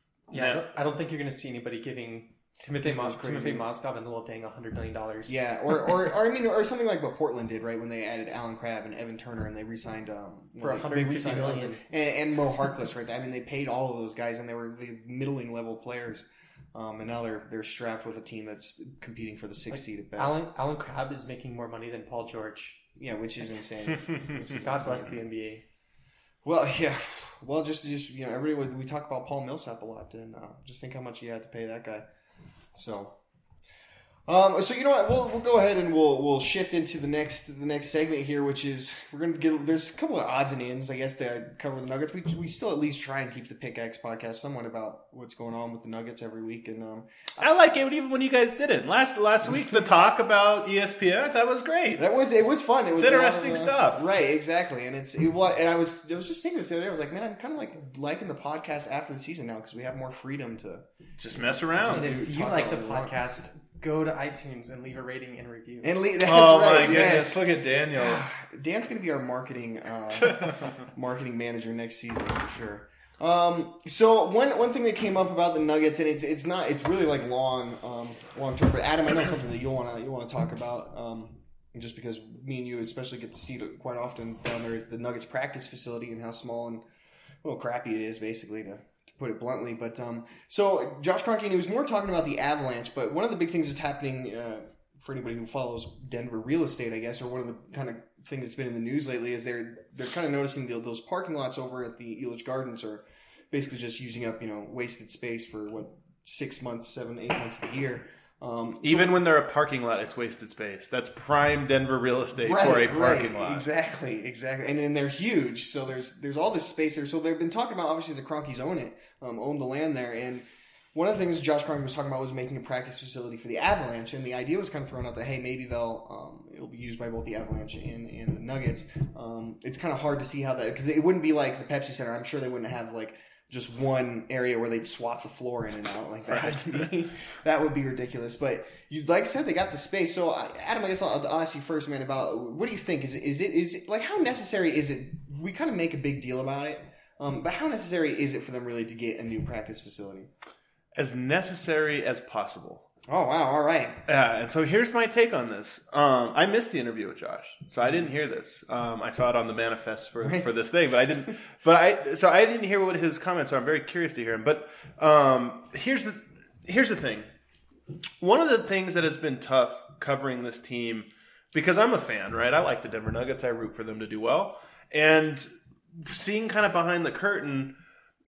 yeah, I don't, I don't think you're going to see anybody giving Timothy, Mos- Timothy Mozgov and the Luol Deng hundred million dollars. yeah, or, or or I mean, or something like what Portland did, right? When they added Allen Crabbe and Evan Turner, and they re-signed um, For they- they re-signed million. and, and Mo Harkless, right? I mean, they paid all of those guys, and they were the middling level players. Um, and now they're they're strapped with a team that's competing for the sixth seed at best. Alan Allen Crabbe is making more money than Paul George. yeah, which is insane. Which is God bless the NBA. Well, yeah. Well, just just you know, everybody was, we talk about Paul Millsap a lot, and uh, just think how much you had to pay that guy. So, um, so you know what? We'll we'll go ahead and we'll we'll shift into the next the next segment here, which is we're gonna get there's a couple of odds and ends, I guess, to cover the Nuggets. We we still at least try and keep the Pickaxe podcast somewhat about what's going on with the Nuggets every week, and um, I like it even when you guys didn't last last week. The talk about ESPN that was great. That was it was fun. It was It's interesting of, uh, stuff. right? Exactly, and it's it was. And I was I was just thinking this the other day. I was like, man, I'm kind of like liking the podcast after the season now because we have more freedom to. Just mess around. And if you like the about what want. podcast, go to iTunes and leave a rating and review. And le- that's oh right. my goodness! yes. Look at Daniel. Dan's going to be our marketing uh, marketing manager next season for sure. Um, so one one thing that came up about the Nuggets, and it's it's not it's really like long um, long term. But Adam, I know something that you want to you want to talk about. Um, just because me and you especially get to see it quite often down there is the Nuggets practice facility and how small and well crappy it is basically to, to put it bluntly. But um, so Josh Kroenke, and he was more talking about the Avalanche. But one of the big things that's happening uh, for anybody who follows Denver real estate, I guess, or one of the kind of things that's been in the news lately is they're they're kind of noticing the, those parking lots over at the Elitch Gardens are basically just using up you know wasted space for what six months, seven, eight months of the year. Um, Even when they're a parking lot, it's wasted space. That's prime Denver real estate for a parking lot. Exactly, exactly. And then they're huge, so there's there's all this space there. So they've been talking about obviously the Kroenkes own it, um, own the land there, and one of the things Josh Kroenke was talking about was making a practice facility for the Avalanche, and the idea was kind of thrown out that hey, maybe they'll um, it'll be used by both the Avalanche and, and the Nuggets. Um, it's kind of hard to see how that because it wouldn't be like the Pepsi Center. I'm sure they wouldn't have like just one area where they'd swap the floor in and out like that. Would be, that would be ridiculous. But you, like I said, they got the space. So I- Adam, I guess I'll, I'll ask you first, man. About what do you think? Is it, is it is it, like how necessary is it? We kind of make a big deal about it, um, but how necessary is it for them really to get a new practice facility? As necessary as possible. Oh wow! All right. Yeah, and so here's my take on this. Um, I missed the interview with Josh, so I didn't hear this. Um, I saw it on the manifest for, for this thing, but I didn't. But I so I didn't hear what his comments are. I'm very curious to hear him. But um, here's the here's the thing. One of the things that has been tough covering this team because I'm a fan, right? I like the Denver Nuggets. I root for them to do well, and seeing kind of behind the curtain,